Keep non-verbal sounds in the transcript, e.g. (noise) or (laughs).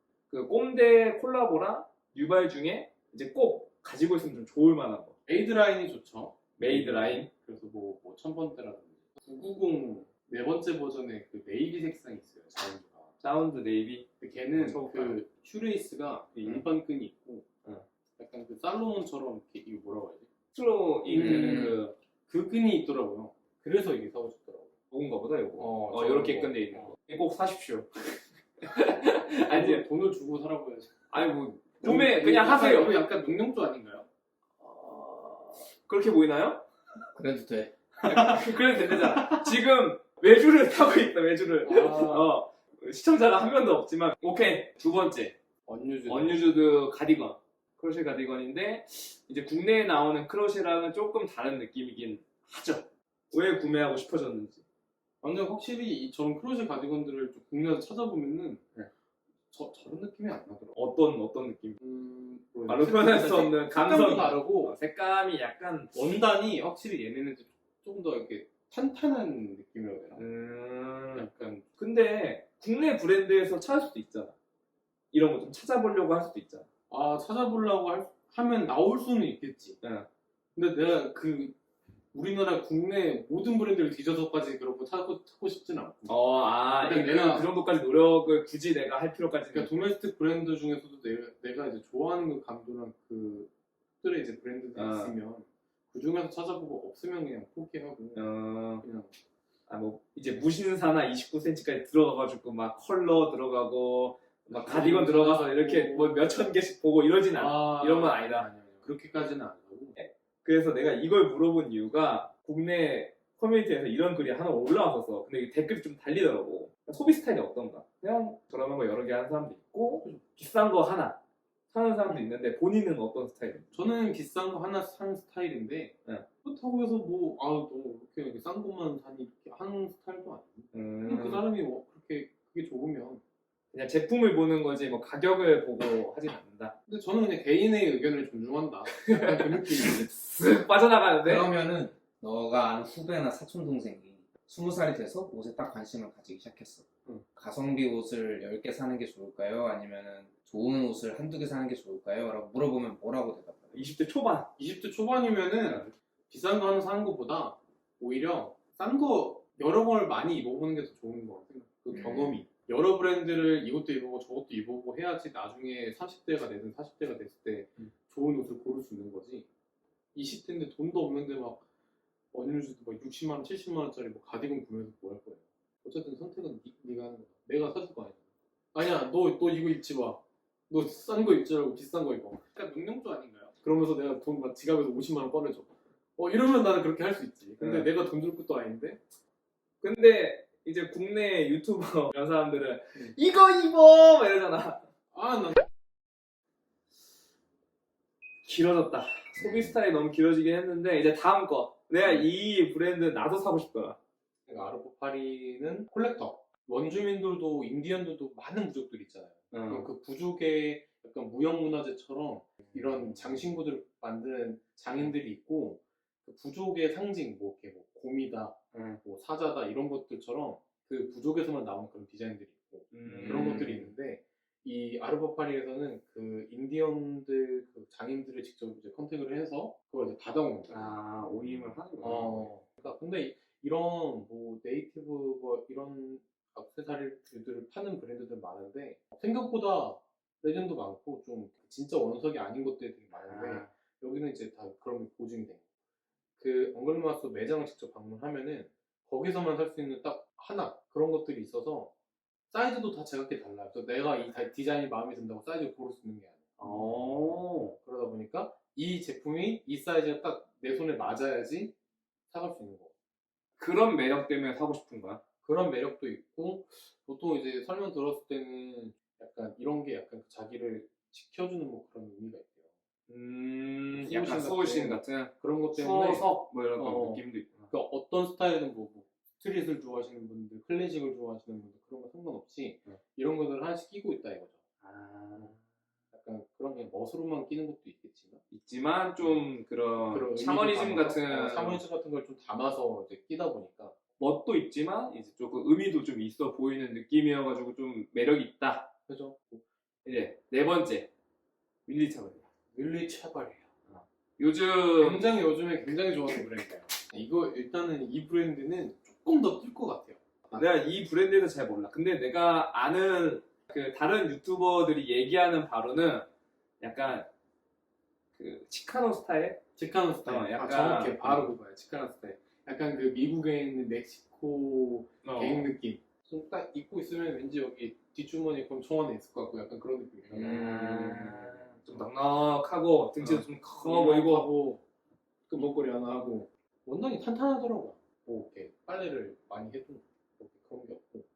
그 꼼데 콜라보랑 뉴발 중에 이제 꼭 가지고 있으면 좀 좋을 만한 거. 에이드 라인이 좋죠. 메이드 라인. 그래서 뭐, 뭐 천번대라든지 990 네 번째 버전의 그 네이비 색상이 있어요. 자연주가. 사운드 네이비. 근데 걔는 쳐볼까요? 그 슈레이스가 그 응. 일반 끈이 있고 응. 약간 그 살로몬처럼 이렇게 이거 뭐라고 해야 돼? 되는 음. 그 그 끈이 있더라고요. 그래서 이게 사고 싶더라고요. 좋은 거보다 요거. 어, 어, 저런 이렇게 거. 끈데 있는 거. 이거 꼭 사십시오. (laughs) 아니, 돈을 주고 살아보야지. 아니 뭐 구매 그냥 하세요. 이거 약간 능력조 아닌가요? 그렇게 보이나요? 그래도 돼. (laughs) 그래도 됩니다. 지금 외주를 타고 있다 외주를. 아, 어 시청자가 한 명도 없지만 오케이 두 번째 언유즈. 언유즈드 가디건 크로셰 가디건인데 이제 국내에 나오는 크로셰랑은 조금 다른 느낌이긴 하죠. 왜 구매하고 싶어졌는지. 아, 근데 확실히 이 저런 크로셰 가디건들을 좀 국내에서 찾아보면은 네. 저, 저런 느낌이 안 나더라고요. 어떤 어떤 느낌? 음, 뭐 말로 색- 표현할 수 색- 없는 색감도 감성. 다르고 어, 색감이 약간 원단이 확실히 얘네는 좀더 이렇게 탄탄한 느낌이라고 해야 되나? 음 약간 근데 국내 브랜드에서 찾을 수도 있잖아. 이런 거 좀 찾아보려고 할 수도 있잖아. 아 찾아보려고 할- 하면 나올 수는 있겠지. 응. 근데 내가 그 우리나라 국내 모든 브랜드를 뒤져서까지 그런 거 찾고 찾고 싶진 않고. 어, 아, 근데 그, 내가- 그 정도까지 노력을 굳이 내가 할 필요까지는. 그러니까 도메스틱 브랜드 중에서도 내가, 내가 이제 좋아하는 그 감도랑 그 들의 이제 브랜드들이 아. 있으면 그 중에서 찾아보고 없으면 그냥 포기하고 어, 그냥 아, 뭐, 이제 무신사나 29cm까지 들어가가지고 막 컬러 들어가고, 막 가디건 들어가서 이렇게 뭐 몇 천 개씩 보고 이러진 않아. 아, 이런 건 아니다. 그렇게까지는 안 하고. 그래서 내가 이걸 물어본 이유가 국내 커뮤니티에서 이런 글이 하나 올라왔었어. 근데 이 댓글이 좀 달리더라고. 소비 스타일이 어떤가? 그냥 저렴한 거 여러 개 하는 사람도 있고 비싼 거 하나 사는 사람도 있는데 본인은 어떤 스타일인지? 저는 비싼 거 하나 사는 스타일인데 네. 그렇다고 해서 뭐 아너 이렇게 싼 것만 사니 이렇게 하는 스타일도 아니고 그냥 그 음, 사람이 뭐 그렇게 그게 좋으면 그냥 제품을 보는 거지 뭐 가격을 보고 하진 않는다. 근데 저는 그냥 개인의 의견을 존중한다 약간 그 느낌이 쓱 (laughs) 빠져나가는데 그러면은 너가 아는 후배나 사촌 동생이 스무 살이 돼서 옷에 딱 관심을 가지기 시작했어. 응. 가성비 옷을 10개 사는 게 좋을까요? 아니면은 좋은 옷을 한두 개 사는 게 좋을까요? 라고 물어보면 뭐라고 대답해? 20대 초반. 20대 초반이면은 비싼 거 하나 사는 것보다 오히려 싼 거 여러 벌 많이 입어보는 게 더 좋은 것 같아요. 그 음. 경험이. 여러 브랜드를 이것도 입어보고 저것도 입어보고 해야지 나중에 30대가 되든 40대가 됐을 때 음. 좋은 옷을 고를 수 있는 거지. 20대인데 돈도 없는데 막 언유주도 막 60만 원, 70만 원짜리 뭐 가디건 구매해서 뭐 할 거야. 어쨌든 선택은 니, 네가 하는 거야. 내가 사줄 거 아니야. 아니야, 너, 너 이거 입지 마. 너 싼 거 입지 말고 비싼 거 입어. 약간 능력조 아닌가요? 그러면서 내가 돈 막 지갑에서 50만 원 꺼내줘. 어 이러면 나는 그렇게 할 수 있지. 근데 네. 내가 돈 줄 것도 아닌데. 근데 이제 국내 유튜버 (laughs) 이런 사람들은 음. 이거 입어! 막 이러잖아. 아, 난 길어졌다. 소비 스타일이 너무 길어지긴 했는데 이제 다음 거. 내가 이 브랜드 나도 사고 싶더라. 그러니까 아르코파리는 콜렉터. 원주민들도 인디언들도 많은 부족들이 있잖아요. 그럼 그 부족의 약간 무형문화재처럼 이런 장신구들을 만드는 장인들이 있고 그 부족의 상징 뭐 이렇게 뭐 곰이다, 응. 뭐 사자다 이런 것들처럼 그 부족에서만 나오는 그런 디자인들이 있고 음. 그런 것들이 있는데 이 아르바파리에서는 그 인디언들 그 장인들을 직접 이제 컨택을 해서 그걸 이제 받아오는 거예요. 아, 오임을 하는구나. 어. 그러니까 근데 이- 이런 뭐 네이티브 뭐 이런 액세서리들을 파는 브랜드들 많은데 생각보다 레전도 많고 좀 진짜 원석이 아닌 것들이 되게 많은데 아, 여기는 이제 다 그런 게 보증돼. 그 엉글마스 매장을 직접 방문하면은 거기서만 살 수 있는 딱 하나 그런 것들이 있어서 사이즈도 다 제각기 달라요. 그래서 내가 이 다- 디자인이 마음에 든다고 사이즈 고를 수 있는 게 아니야. 어. 그러다 보니까 이 제품이 이 사이즈가 딱 내 손에 맞아야지 사갈 수 있는 거. 그런 매력 때문에 사고 싶은 거야. 그런 매력도 있고 보통 이제 설명 들었을 때는 약간 이런 게 약간 자기를 지켜주는 뭐 그런 의미가 있대요. 음, 약간 수호신 같은 그런 것 때문에 수호석 뭐 이런 어. 느낌도 있구나. 그러니까 어떤 스타일은 뭐, 뭐 스트릿을 좋아하시는 분들, 클래식을 좋아하시는 분들 그런 거 상관없이 네. 이런 것들을 하나씩 끼고 있다 이거죠. 아, 약간 그런 게 멋으로만 끼는 것도 있겠지만 있지만 좀 그런 그런 샤머니즘 의미도 같은 담아서, 어, 샤머니즘 같은 걸 좀 담아서 이제 끼다 보니까 멋도 있지만 이제 조금 의미도 좀 있어 보이는 느낌이어가지고 좀 매력이 있다. 그죠? 이제 네 번째 윌리 차벌 리. 윌리 차바리야. 요즘 굉장히 요즘에 굉장히 좋아하는 브랜드예요. 이거 일단은 이 브랜드는 조금 더 뜰 것 같아요. 내가 이 브랜드에서 잘 몰라. 근데 내가 아는 그 다른 유튜버들이 얘기하는 바로는 약간 그 치카노 스타일? 치카노 스타일. 어, 약간- 아, 정확해. 바로 그거야. 치카노 스타일. 약간 그 미국에 있는 멕시코 어. 개인 느낌. 좀딱 입고 있으면 왠지 여기 뒷주머니 검청 안에 있을 것 같고 약간 그런 느낌이에요. 음, 좀 넉넉하고 등치도 어. 좀커 보이고 하고 그 목걸이 하나 하고 원단이 탄탄하더라고. 뭐 이렇게 빨래를 많이 해도 그렇게 그런 게 없고